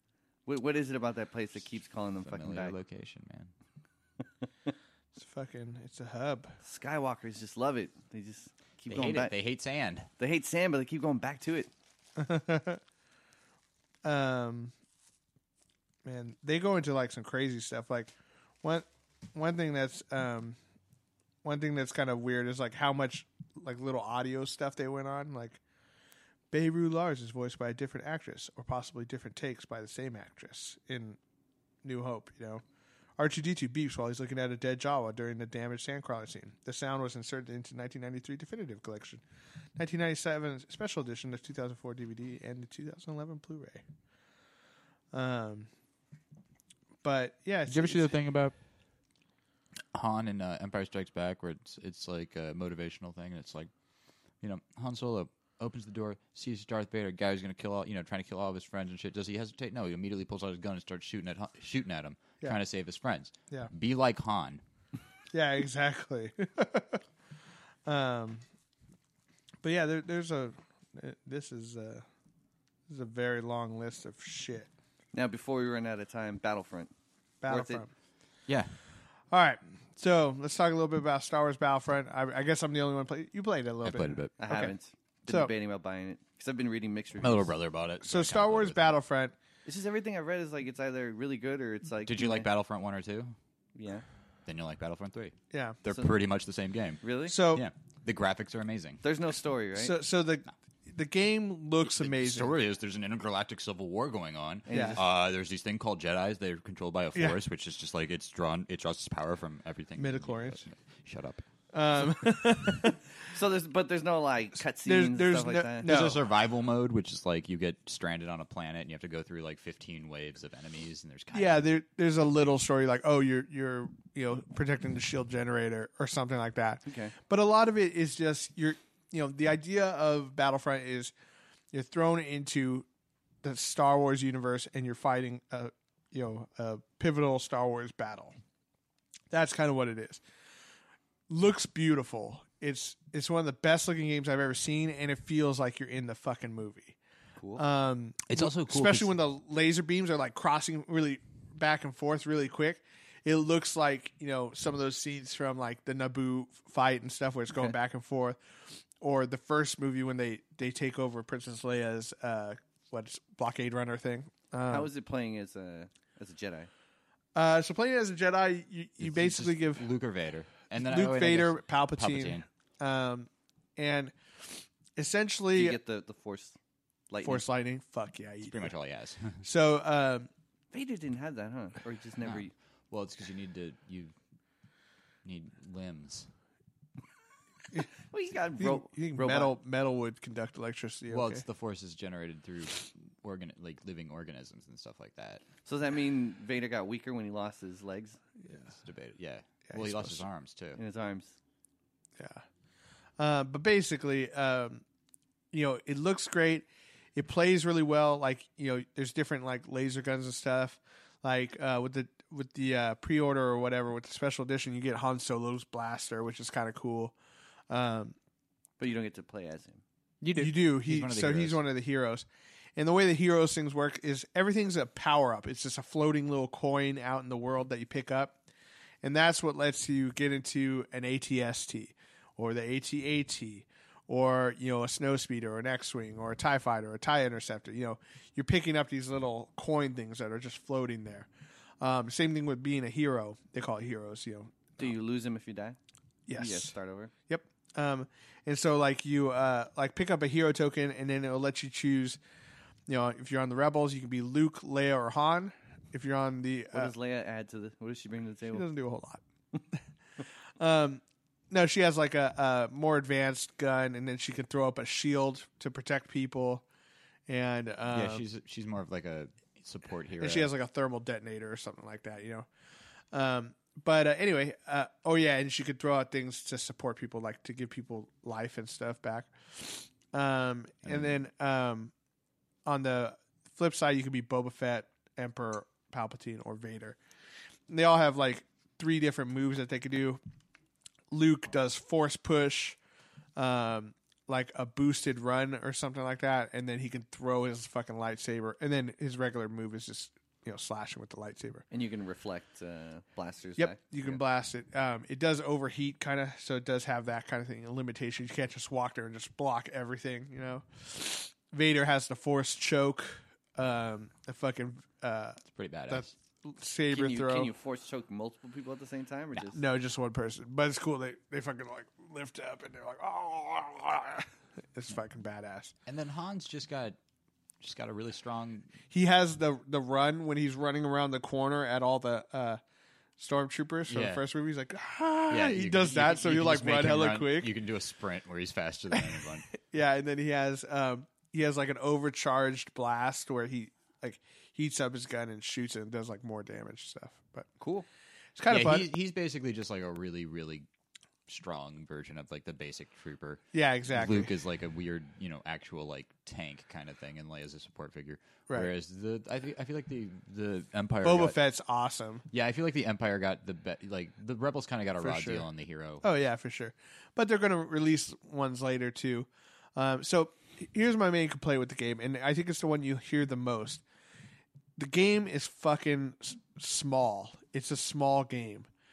What what is it about that place that keeps calling them fucking Familiar back? location, man. It's fucking. It's a hub. Skywalkers just love it. They just keep They going hate back. it. They hate sand. They hate sand, but they keep going back to it. Um, man, they go into like some crazy stuff. Like one one thing that's um one thing that's kind of weird is like how much like little audio stuff they went on. Like Beirut Lars is voiced by a different actress, or possibly different takes by the same actress in New Hope. You know, R two D two beeps while he's looking at a dead Jawa during the damaged sandcrawler scene. The sound was inserted into 1993 definitive collection, 1997 special edition, the 2004 DVD, and the 2011 Blu-ray. Um, but yeah, Did you ever it's- see the thing about Han in uh, Empire Strikes Back, where it's it's like a motivational thing, and it's like, you know, Han Solo opens the door, sees Darth Vader, guy who's gonna kill all, you know, trying to kill all of his friends and shit. Does he hesitate? No, he immediately pulls out his gun and starts shooting at Han, shooting at him, Yeah. trying to save his friends. Yeah. Be like Han. Yeah, exactly. um, but yeah, there, there's a. This is a. This is a very long list of shit. Now, before we run out of time, Battlefront. Worth it. Battlefront. Yeah. All right, so let's talk a little bit about Star Wars Battlefront. I, I guess I'm the only one play. You played it a little I bit. played a bit. I Okay. haven't. Been So- debating about buying it because I've been reading mixed reviews. My little brother bought it. So I Star kinda Wars played with Battlefront. It's just everything I've read is like it's either really good or it's like. it. Did you like meh. Battlefront one or two? Yeah. Then you'll like Battlefront three. Yeah. They're So- pretty much the same game. Really? So Yeah. The graphics are amazing. There's no story, right? so so the the game looks The amazing. story is there's an intergalactic civil war going on. Yeah. Uh, there's these thing called Jedi's. They're controlled by a Yeah. force, which is just like it's drawn. It draws its power from everything. Midichlorians. Shut up. Um, So there's, but there's no like cutscenes. and there's stuff no- like that. no- There's a survival mode, which is like you get stranded on a planet and you have to go through like 15 waves of enemies, and there's kind yeah, of there, there's a little story like, oh, you're you're you know protecting the shield generator or something like that. Okay. But a lot of it is just you're you know the idea of Battlefront is you're thrown into the Star Wars universe and you're fighting a you know a pivotal Star Wars battle. That's kind of what it is. Looks beautiful. It's it's one of the best looking games I've ever seen, and it feels like you're in the fucking movie. Cool. Um, It's also cool especially 'cause- when the laser beams are like crossing really back and forth really quick. It looks like you know some of those scenes from like the Naboo fight and stuff, where it's going back and forth, or the first movie when they they take over Princess Leia's uh, what's blockade runner thing. Um, How is it playing as a as a Jedi? uh, so playing as a Jedi, you, you it's basically just give Luke or Vader, and then I- oh, Luke and I Vader, guess- Palpatine, Um, and Do essentially you get the the Force lightning? Force Lightning. Fuck yeah, you do. pretty much all he has. So um, Vader didn't have that, huh? Or he just never. No. well, it's because you need to you need limbs. Well, he got you, ro- think- you think robot- metal metal would conduct electricity? Well, okay. it's the force is generated through organ like living organisms and stuff like that. So does that mean Vader got weaker when he lost his legs Yeah, it's debated. Yeah. well, he's he lost his supposed arms too. and his arms? Yeah. Uh, but basically, um, you know, it looks great. It plays really well. Like you know, there's different like laser guns and stuff. Like uh, with the with the uh, pre-order or whatever, with the special edition, you get Han Solo's blaster, which is kind of cool. Um, But you don't get to play as him. You you do. He, one of the so he's heroes. one of the heroes. And the way the heroes things work is everything's a power up. It's just a floating little coin out in the world that you pick up. And that's what lets you get into an ATST or the ATAT or, you know, a snowspeeder or an X-wing or a TIE fighter or a TIE interceptor. You know, you're picking up these little coin things that are just floating there. Um, same thing with being a hero. They call it heroes, you know. Do you lose him if you die? Yes. You guys start over. Yep. Um, and so like you uh, like pick up a hero token, and then it'll let you choose. You know, if you're on the rebels, you can be Luke, Leia, or Han. If you're on the, What uh, does Leia add to the? What does she bring to the she table? doesn't do a whole lot. um, no, she has like a, a more advanced gun, and then she can throw up a shield to protect people. And um, yeah, she's she's more of like a support hero. and she has like a thermal detonator or something like that, you know. Um, but uh, anyway, uh, oh yeah, and she could throw out things to support people, like to give people life and stuff back. Um, and then um, on the flip side, you could be Boba Fett, Emperor Palpatine, or Vader. And they all have like three different moves that they could do. Luke does force push, um, like a boosted run or something like that, and then he can throw his fucking lightsaber. And then his regular move is just you know slashing with the lightsaber. And you can reflect uh, blasters. Yep, back. you can blast it. Um, it does overheat kind of, so it does have that kind of thing. A limitation. You can't just walk there and just block everything. You know, Vader has the force choke, um, the fucking uh, it's pretty badass. the saber Can you, throw. can you force choke multiple people at the same time or just? No, just one person. But it's cool. They they fucking like lift up and they're like, oh, it's fucking badass. and then Han's just got just got a really strong He has the the run when he's running around the corner at all the uh, stormtroopers from the Yeah. first movie. He's like, ah, Yeah, he you- does you- that. so you you can like just make run him hella run- quick. You can do a sprint where he's faster than anyone. Yeah, and then he has um he has like an overcharged blast where he like heats up his gun and shoots it and does like more damage stuff. But Cool. it's kind of yeah, fun. he, he's basically just like a really, really strong version of like the basic trooper. Yeah, exactly. Luke is like a weird, you know, actual like tank kind of thing, and Leia's a support figure. Right. Whereas the I feel, I feel like the the Empire Boba got- Fett's awesome. Yeah, I feel like the Empire got the be- like the Rebels kind of got a For raw sure. deal on the hero. Oh yeah, for sure. But they're going to release ones later too. Um, so here's my main complaint with the game, and I think it's the one you hear the most. The game is fucking s- small. It's a small game.